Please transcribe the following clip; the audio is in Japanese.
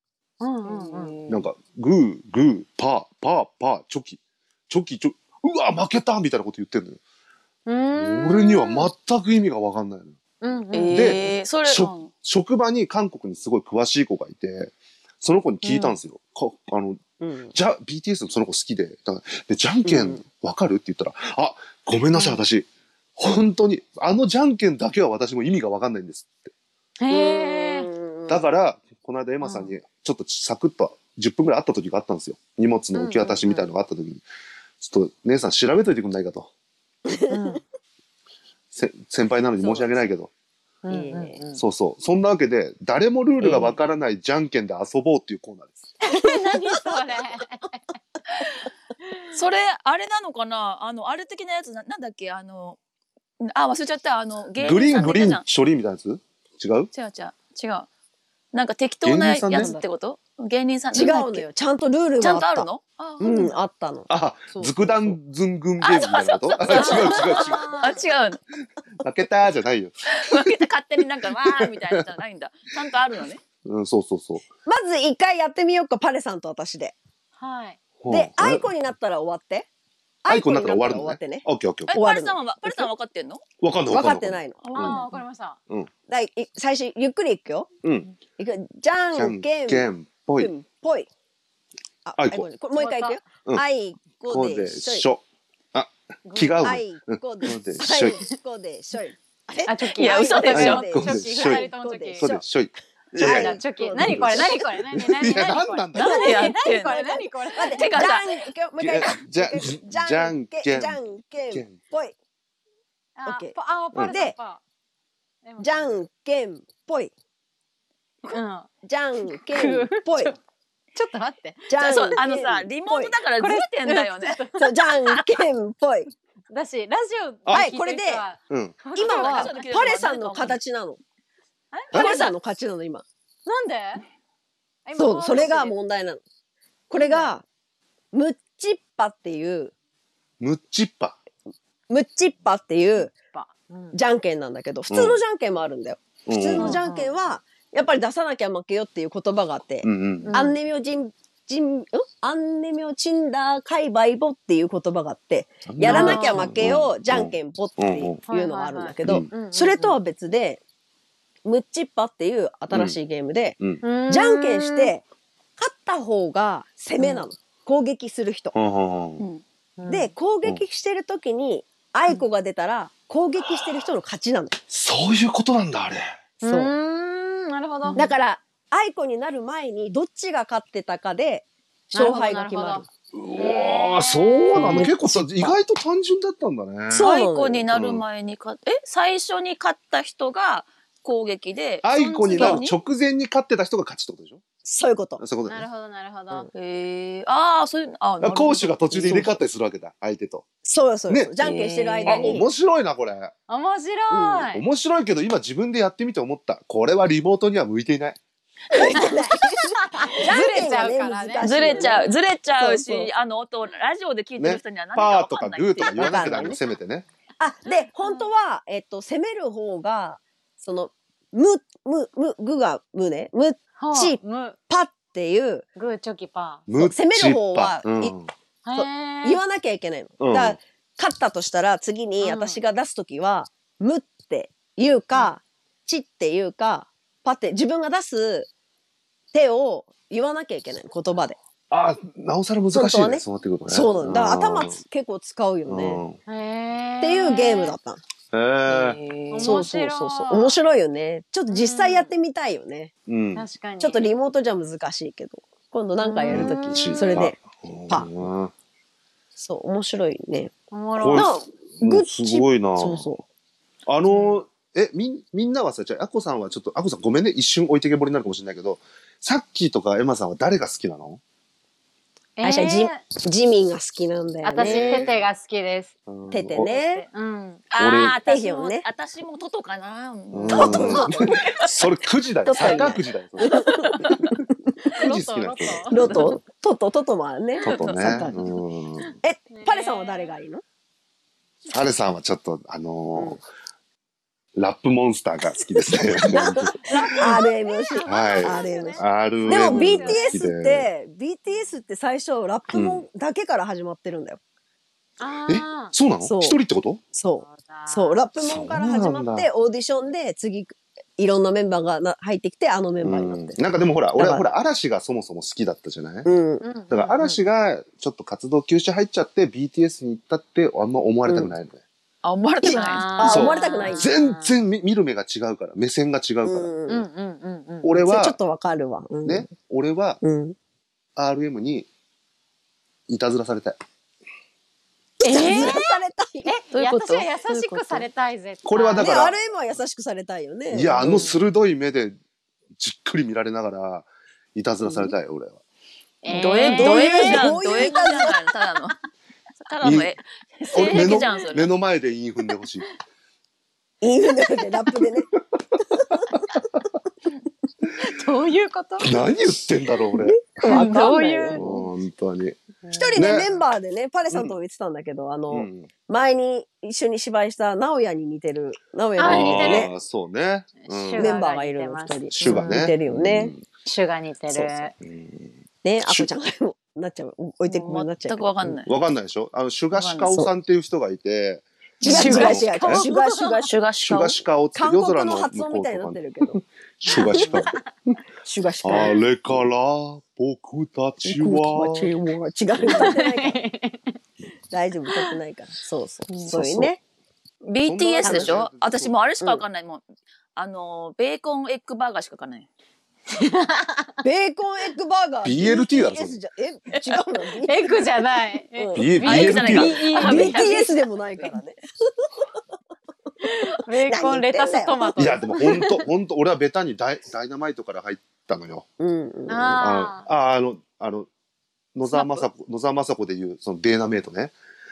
うんうんうん。なんか、グー、グー、パー、パー、パー、チョキ、チョキ、チョキ、うわ、負けたみたいなこと言ってるのよ。うーん俺には全く意味がわかんないの。うんうんえーそれしょうん職場に韓国にすごい詳しい子がいて、その子に聞いたんですよ。かあの、うん。じゃ、BTS のその子好きで、だからで、じゃんけんわかるって言ったら、あ、ごめんなさい、私。本当に、あのじゃんけんだけは私も意味がわかんないんです。へーだから、この間エマさんに、ちょっとサクッと10分ぐらい会った時があったんですよ。荷物の受け渡しみたいのがあった時に、ちょっと姉さん調べといてくんないかと。うんせ先輩なのに申し訳ないけど。うんうんうんえそうそう。そんなわけで、誰もルールがわからないじゃんけんで遊ぼうっていうコーナーです。何それ。 それあれなのかなあのあれ的なやつななんだっけあのあ忘れちゃったあの芸グリ人ーさン、んグのリやつじーゃン、処理みたいなやつ違う違う違う違うなんか適当な芸人さんねやつってこと芸人さん違うなんのだっよ。ちゃんとルールけちがゃんあとった。あるのああるうんん、だあったの。あそ、うずくだんずんぐんゲームみたいなこと あ、違うあそう違う違う。あ違うの 負けたじゃないよ。負けて勝手になんかわーみたいなのじゃないんだちゃんとあるのねうん、そうそうそう。まず一回やってみようか、パレさんと私で。はい。うんで、アイコになったら終わって。アイコンだったら終わるの終わってね。オッケーオッケーオッえケ終パわルるさのんはパルさんは分かってんのー。わかんない分かってい。ないの。あんあ、わかりました。だいい最初、ゆっくりいくよ。うん。いくじゃじゃんんけけんんけんぽい。うんぽい。ああいこあいこねこれもう一回いくよ。うんあいここうででしょいし。ょ。あ、気が合うあね。いこでうんこうでししょょいい。こでしょい。あれあ、チョキ。いや嘘でしょはいチョキ。嘘でしょ二人ともチョキ。そうでしょい。ょいやいはやいチョキ。何これ何これ何何何いや何これ何なんだなんでやってんの何何これ待っててかじさゃんけんもう一回じゃじゃじゃんんけんけんじゃんけんぽいオッケーあ、あ、パルでパルじゃんけんぽいうん。じゃんけんぽいちょっと待って。じゃんけんそうあのさリモートだからずれてんだよねぽいそうじゃんけんぽ いだし、ラジオ。はいこ れでうん。今はラジオで聞いてる人パレさんの形なのえパレさんの勝ちなの今なんであ今そうそれがう。問題なのこれがムッチッパっていうむっちっぱ。ムッチッパっていううんじゃんけんなんだけど普通のじゃんけんもあるんだよ普普通うのんじゃんけんは、やっぱり出さなきゃ負けよっていう言葉があって、うんうん。アンネミョジン、ジン、んアンネミョチンダー界隈ボっていう言葉があって、やらなきゃ負けよ、じゃんけんぼっていううんのがあるんだけうどん、うんそれとは別で、ムッチッパっていう新しいゲームで、うんじゃんけんして、勝った方が攻めなの。攻撃する人。うんううんうんんうんで、攻撃してる時に、アイコが出たら、攻撃してる人の勝ちなの。そういうことなんだ、あれ。うそう。ーんなるほどだから、アイコになる前に、どっちが勝ってたかで、勝敗が決なるまほるど。うわーそうなんだ。結構さ、意外と単純だったんだね。そうアイコになる前にか、え最初に勝った人が攻撃でアイコになるその次直前に勝ってた人が勝ちってことでしょそういうこと。そういうことなだるよね。ほどなるほどへえああそういうあなるほど攻守が途中で入れ替わったりするわけだ、相手と。そうよそうよねじゃんけんしてるあ、間 に。面白いな、これ。面白い面白いけど、今自分でやってみて思った。これはリモートには向いていない。ずれちゃうからねずれちゃうずれちゃうしそうそうあの音をラジオで聞いてる人には何かパーと分かかんないグーとか言わなきゃダわかんなメいねせめてね。あ、で、本当は、えっと、攻める方が、その、む、む、む、ぐが、むね、む、ほうチームぱっていう、グーチョキパむっちっぱ攻める方はうんいーそうへー言わなきゃいけないうんの。だから、勝ったとしたら、次にうん私が出すときは、むって言うか、ちって言うか、ぱって、自分が出す手を言わなきゃいけないの言葉で。あ、なおさら難本し当いはね。ねそうなってくるとね。そうなの。だからうん頭つ結構使うよね。っっていうゲームだったの。うんへへえ。面ー白そいうそうそうそう。面白いよね。ちょっと実際やってみたいよね。うん。確かにちょっとリモートじゃ難しいけど、今度なんかやるとうんき、それで、パうんそう、面白いね。おもこうろいいうなもグうッすチごいな。そうそあの、え、み、みんなはさ、じゃあ、アッコさんはちょっと、アッコさんごめんね、一瞬置いてけぼりになるかもしれないけど、さっきとかエマさんは誰が好きなのえあじゃあじーう。ジミンが好きなんだよ私テね。テが好きですテテ。ね。うんああ私俺もね私もトトかなおううんんそれ9時だよ。トトサねッカー9時だよ。9時好きな人。ロト、トト、トトもあるね。ちょっとねサッカー。のうんえ、パレさんは誰がいいのサレさんはちょっと、あのー、ラップモンスターが好きです ね。 ?RMC。はい RM。 RM でも好き BTS っで、て、BTS って最初ラップもだけから始まってるんだよ。あえーそうなのそう一人ってことそう。だそう、ラップもんから始まって、オーディションで次、いろんなメンバーがな入ってきて、あのメンバーになってる。なんかでもほら、俺はだほ、から嵐がそもそも好きだったじゃないうん。うんだから嵐がちょっと活動休止入っちゃって BTS に行ったってあんま思われたくないのね。あ思われてないあーそう思われたくないうん全然見見る目が違うから、目線が違うから。うんうんうんうん俺それちょはっ、とわかるわ。うん、ね、俺はうん。 RM にいたずらされたい。えーずらされたい。ね、どういうこと私は優しくされたいぜこれはだから RM は優しくされたいよね。いや、あうのん鋭い目でじっくり見られながら、いたずらされたい、俺は。ドエどドうエいうじゃどんういうドエじゃんただのただのえ性俺目癖のじゃんそ目れの前で韻踏んでほしい。インフルでラップでね。どういうこと何言ってんだろう、俺。わかんないよどういう本当に。一人ね、ねメンバーでね、パレさんとも言ってたんだけど、あの、うん前に一緒に芝居した直哉に似てる、直哉あに似てるね、あーそうね。うんシュメンバーがいるの、二人。シュガね。似てるよね。うん。シュが似てるそうそううんね、あこちゃんがなっちゃう、置いてくもになっち全ゃうく。わかんないわかんないでしょあの、シュガシカオさんっていう人がいて、違う違う違う。シュえガシュガシュガシシュ。ュガシシュュガガシカオって韓夜国空のの向発音こみうたいにとなっかてね。るけ ど。シュガシカオ。シュガシ ュあガ。れから僕たちは。違う、歌ってないから。大丈夫、歌ってないから。そうそう。そういうね。 BTS でしそんなょ話私もうあれしかわかんない、もうあのベーコンエッグバーガーしかわかんないベーコンエッグバーガー。 BLT だろ BTS じゃえ、違うのエッグじゃないえうん B- あエッグじゃないか BLT。あ BTS でもないからね。ベーコンレタストマトいや、でも本 当本当俺はベタにダイダイナマイトから入ったのよ。うんうん。ああの、ああの、あの、野沢雅子、野沢雅子で言う、そのデーナメイトね。